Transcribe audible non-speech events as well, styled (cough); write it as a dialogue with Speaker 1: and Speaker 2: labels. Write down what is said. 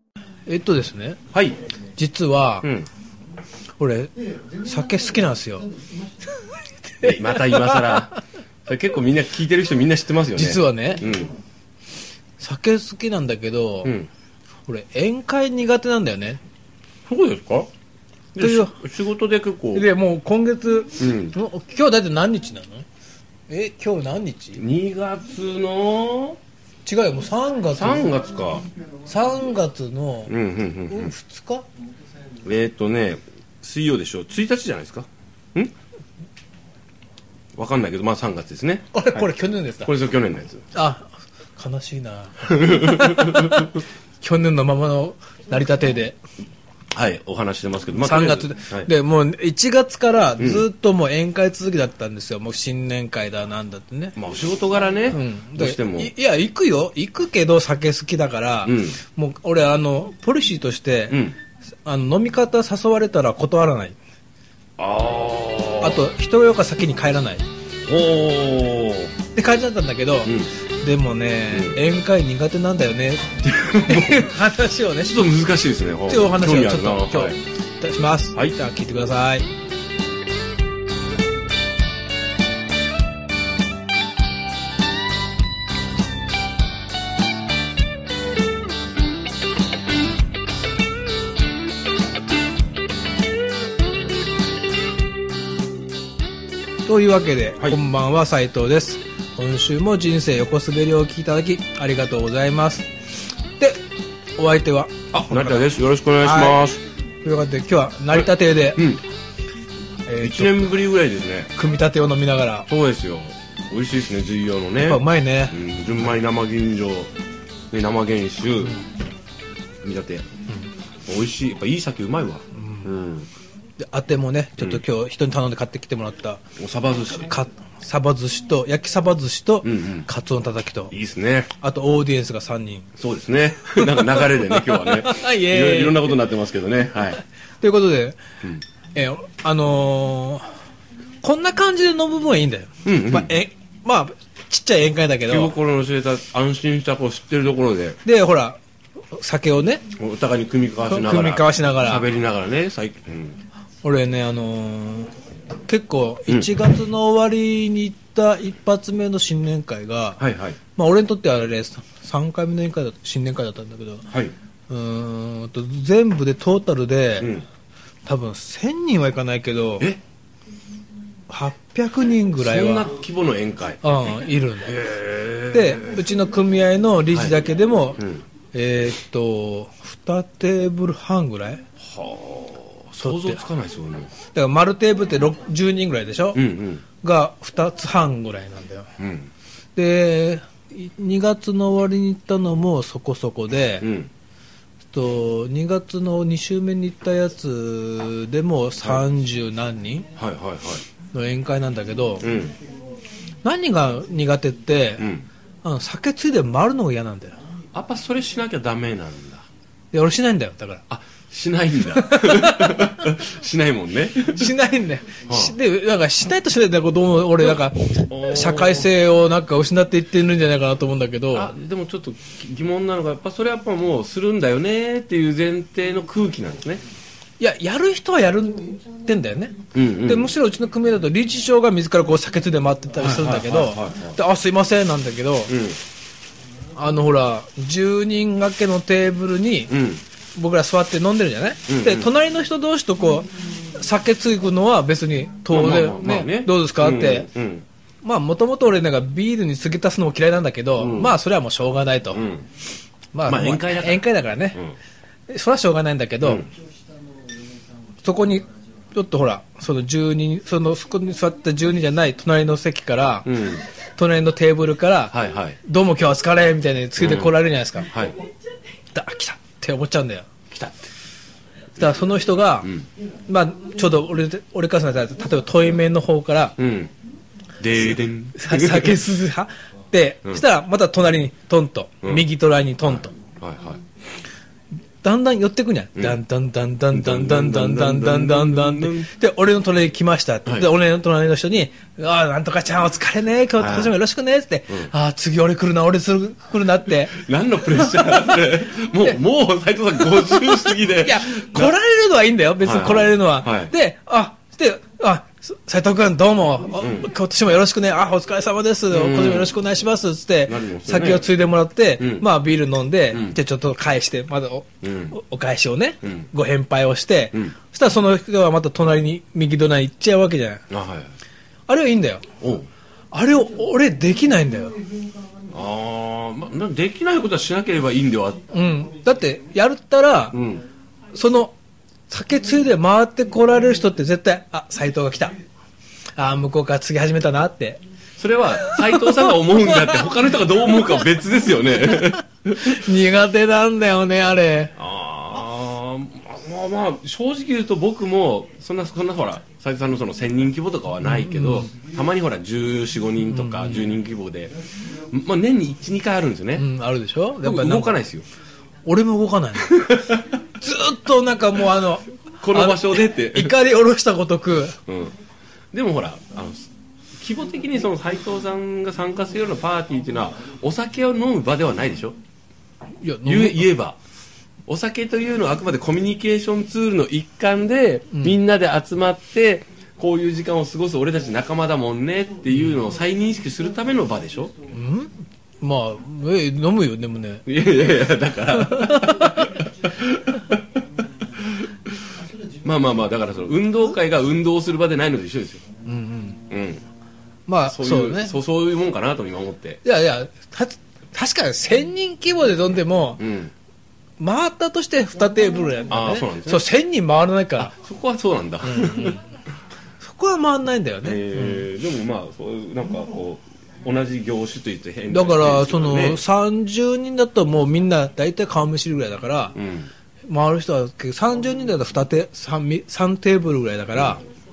Speaker 1: えっとですね
Speaker 2: はい。
Speaker 1: 実は、
Speaker 2: うん。
Speaker 1: 俺酒好きなんですよ
Speaker 2: また今更。 (laughs) それ結構みんな聞いてる人みんな知ってますよね。
Speaker 1: 実はね
Speaker 2: うん。
Speaker 1: 酒好きなんだけど、
Speaker 2: うん。
Speaker 1: 俺宴会苦手なんだよね
Speaker 2: そうですか
Speaker 1: と
Speaker 2: で
Speaker 1: いう
Speaker 2: し仕事で結構。
Speaker 1: でもう今月、
Speaker 2: うん。
Speaker 1: の今日だって何日なのえ今日何日違
Speaker 2: 2月の
Speaker 1: うよもう3月
Speaker 2: 3月か。
Speaker 1: 3月の
Speaker 2: うんうんうんうん。
Speaker 1: 2日
Speaker 2: えーっとね、水曜でしょ。1日じゃないですか。んわかんないけど、まあ3月ですね。
Speaker 1: あれこれ去年ですか、
Speaker 2: これぞ去年のやつ。
Speaker 1: あ悲しいな (laughs) 去年のままの成り立てで
Speaker 2: はい、お話してますけど、まあ、
Speaker 1: 3月
Speaker 2: とりあえず
Speaker 1: で,、
Speaker 2: はい
Speaker 1: でもう1月からずっともう宴会続きだったんですよ、もう新年会だなんだってね、
Speaker 2: まあお仕事柄ね、
Speaker 1: うん、
Speaker 2: どうしても。
Speaker 1: いいや行くよ行くけど酒好きだから、
Speaker 2: うん
Speaker 1: もう俺あのポリシーとして、
Speaker 2: うん。
Speaker 1: あの飲み方誘われたら断らない
Speaker 2: ああ。
Speaker 1: あと人よか先に帰らないっ
Speaker 2: おお。
Speaker 1: て感じだったんだけど、
Speaker 2: うん。
Speaker 1: でもね、
Speaker 2: うん
Speaker 1: 宴会苦手なんだよねっていう話をね
Speaker 2: ちょっと難しいですね。
Speaker 1: っていうお話を
Speaker 2: 興味
Speaker 1: ちょ
Speaker 2: あ
Speaker 1: っと
Speaker 2: る
Speaker 1: 今日、
Speaker 2: なはい
Speaker 1: い、たします、
Speaker 2: はい
Speaker 1: じゃあ聞いてくださいというわけで、
Speaker 2: はい
Speaker 1: こんばんは斉藤です今週も人生横滑りをお聞きいただきありがとうございますでお相手は
Speaker 2: あ、成田です。よろしくお願いします。
Speaker 1: というわけで今日は成田亭で、
Speaker 2: うん。
Speaker 1: えー
Speaker 2: 一
Speaker 1: と
Speaker 2: 年ぶりぐらいですね。
Speaker 1: 組み立てを飲みながら、
Speaker 2: そうですよ。美味しいですね、水曜のね。
Speaker 1: やっぱうまいね
Speaker 2: う、ん。純米生吟醸、ね生原酒、見立て。美味しい。やっぱいい酒うまいわ。うん。
Speaker 1: であてもねちょっと今日人に頼んで買ってきてもらった、
Speaker 2: おさば寿司。
Speaker 1: かサバ寿司と焼きサバ寿司と、
Speaker 2: うんうん
Speaker 1: カツオのたたきと
Speaker 2: いいですね。
Speaker 1: あとオーディエンスが3人。
Speaker 2: そうですね。なんか流れでね、今日はね
Speaker 1: (laughs) イエーイ
Speaker 2: いろいろいろんなことになってますけどね。はい。
Speaker 1: ということで、えーあのーこんな感じで飲む分はいいんだよ、
Speaker 2: うんうん
Speaker 1: まあえまあちっちゃい宴会だけ
Speaker 2: 気
Speaker 1: ど
Speaker 2: 心の知れた、安心した、こう知ってるところで、
Speaker 1: でほら酒をね
Speaker 2: お互いに組み交わしながら。
Speaker 1: 組み交わしながら
Speaker 2: 喋りながらね、最近。うん
Speaker 1: 俺ねあのー結構1月の終わりに行った一発目の新年会が、
Speaker 2: はいはい。
Speaker 1: まあ、俺にとってはあれ3回目の宴会だ新年会だったんだけどう
Speaker 2: はい。
Speaker 1: ーんと全部でトータルで、
Speaker 2: うん。
Speaker 1: 多分1000人はいかないけど
Speaker 2: え
Speaker 1: 800人ぐらい
Speaker 2: そんな
Speaker 1: は、
Speaker 2: 規模の宴会。
Speaker 1: うん、いるんだよでうちの組合の理事だけでも、
Speaker 2: うん。
Speaker 1: えーっと2テーブル半ぐらいだか
Speaker 2: はあ。想像つかないですよね。
Speaker 1: ら丸テーブルって6 10人ぐらいでしょ、
Speaker 2: うん
Speaker 1: が2つ半ぐらいなんだよ
Speaker 2: うん。うん。
Speaker 1: で2月の終わりに行ったのもそこそこで、
Speaker 2: うん。
Speaker 1: と2月の2週目に行ったやつでも30何人
Speaker 2: はいはいは
Speaker 1: の宴会なんだけど、
Speaker 2: い。うん。
Speaker 1: 何が苦手って、
Speaker 2: うん。
Speaker 1: あの酒ついで回るのが嫌なんだよ
Speaker 2: やっぱそれしなきゃダメなんだ。
Speaker 1: で俺しないんだよだか
Speaker 2: あ、しないん
Speaker 1: (laughs)
Speaker 2: だ。しないもんね。
Speaker 1: らしないんだよ、
Speaker 2: はあ
Speaker 1: しでなんかしないとしないとどうも俺なんか
Speaker 2: おー
Speaker 1: 社会性をなんか失っていってるんじゃないかなと思うんだけど
Speaker 2: あ、でもちょっと疑問なのが、やっぱそれはやっぱもうするんだよねっていう前提の空気なんですね。
Speaker 1: いややる人はやるってんだよね
Speaker 2: うん
Speaker 1: でむしろうちの組合だと理事長が自らこう酒ついで回ってたりするんだけ
Speaker 2: はい
Speaker 1: ど
Speaker 2: はいはいはいはい
Speaker 1: であすいませんなんだけど、
Speaker 2: う
Speaker 1: あのほら10人掛けのテーブルに
Speaker 2: ん。うん。
Speaker 1: 僕ら座って飲んでるじゃない、
Speaker 2: うんうん
Speaker 1: で隣の人同士とこう酒つぐのは別に当然、
Speaker 2: まあまあまあ
Speaker 1: ねどうですかって、
Speaker 2: うんうん。
Speaker 1: まあもともと俺なんかビールに継ぎ足すのも嫌いなんだけど、
Speaker 2: うん
Speaker 1: まあそれはもうしょうがないと、
Speaker 2: うんうん
Speaker 1: まあ
Speaker 2: まあ宴会だから
Speaker 1: 宴会だからね、それはしょうがないんだけど、
Speaker 2: うん
Speaker 1: そこにちょっとほらその10人そのそこに座った10人じゃない隣の席から、
Speaker 2: うん。うん。
Speaker 1: 隣のテーブルから、
Speaker 2: はいはい。
Speaker 1: どうも今日は疲れみたいについてこられるじゃないですか、
Speaker 2: はい。
Speaker 1: だ来たって思っちゃうんだよ
Speaker 2: 来たって。
Speaker 1: だからその人が、まあ、ちょうど俺で俺からすると例えば遠い面の方から
Speaker 2: うん。でーでん。
Speaker 1: さ酒すすはって、そしたらまた隣にトンと、右隣にトンと
Speaker 2: はいはい。
Speaker 1: だんだん寄ってくんやん。だんだんだんだんだんだんだんだんだんだんだんって。で、俺の隣に来ました。
Speaker 2: はい
Speaker 1: で、俺の隣の人に、ああ、なんとかちゃんお疲れね。今日、今年もよろしくね。って。ああ、次俺来るな、俺する来るなって。
Speaker 2: 何のプレッシャー (laughs) だってもうもう斉藤さん50過ぎで
Speaker 1: いや、来られるのはいいんだ
Speaker 2: (laughs)
Speaker 1: よ、別に
Speaker 2: はい
Speaker 1: 来られるのは。
Speaker 2: はい
Speaker 1: で、あ、で、あ、斉藤君どうも、お今年もよろしくね、あ、お疲れ様です、今年もよろしくお願いします、つって
Speaker 2: なりますよ、ね
Speaker 1: 酒をついでもらって、
Speaker 2: うん
Speaker 1: まあビール飲んで、
Speaker 2: ん
Speaker 1: で、ちょっと返して、まだお,、
Speaker 2: うん
Speaker 1: おお返しをね、
Speaker 2: うん
Speaker 1: ご返杯をして、
Speaker 2: うん
Speaker 1: そしたらその人はまた隣に、右隣に行っちゃうわけじゃない。
Speaker 2: あはい
Speaker 1: あれはいいんだよ。
Speaker 2: おう
Speaker 1: あれを俺できないんだよ。
Speaker 2: ああ、ま、なできないことはしなければいいんでは
Speaker 1: うん。だって、やったら、
Speaker 2: うん
Speaker 1: その酒ついで回ってこられる人って絶対あ斎藤が来たあ向こうからつぎ始めたなって
Speaker 2: それは斉藤さんが思うん (laughs) だって他の人がどう思うかは別ですよね (laughs)
Speaker 1: 苦手なんだよねあれ
Speaker 2: ああまあまあ正直言うと僕もそんなそんなほら斉藤さんのその1000人規模とかはないけど、たまにほら1415人とか10人規模で、まあ、年に12回あるんですよね、
Speaker 1: うんあるでしょやっぱ
Speaker 2: 僕
Speaker 1: り
Speaker 2: 動か
Speaker 1: ない
Speaker 2: ないですよ
Speaker 1: 俺も動かないのずーっとなんかもうあの
Speaker 2: この場所でって
Speaker 1: あの怒り下ろしたごとく
Speaker 2: うん、でもほらあの規模的にその斉藤さんが参加するようなパーティーっていうのはお酒を飲む場ではないでしょ
Speaker 1: いや
Speaker 2: 言え言えばお酒というのはあくまでコミュニケーションツールの一環で、みんなで集まってこういう時間を過ごす俺たち仲間だもんねっていうのを再認識するための場でしょ、
Speaker 1: まあえ飲むよでもね
Speaker 2: いやいやいやだからまあまあまあだからその運動会が運動する場でないのと一緒ですよ
Speaker 1: うんうん
Speaker 2: うん
Speaker 1: まあ
Speaker 2: そ
Speaker 1: そうう
Speaker 2: いうそう,、
Speaker 1: ね
Speaker 2: そういうもんかなと今思って
Speaker 1: いやいやた確かに1000人規模で飲んでも
Speaker 2: うん
Speaker 1: 回ったとして2テーブルやんだよ
Speaker 2: あー
Speaker 1: ね
Speaker 2: そうなんですね
Speaker 1: 1000人回らないから
Speaker 2: そこはそうなんだ、
Speaker 1: そこは回んないんだよね、
Speaker 2: (laughs) えーでもまあそういうなんかこう同じ業種といって変
Speaker 1: だから、その、
Speaker 2: ね
Speaker 1: 30人だともうみんな大体顔見知りぐらいだから
Speaker 2: う、ん
Speaker 1: 回る人は、30人だと2テ、3, 3テーブルぐらいだから、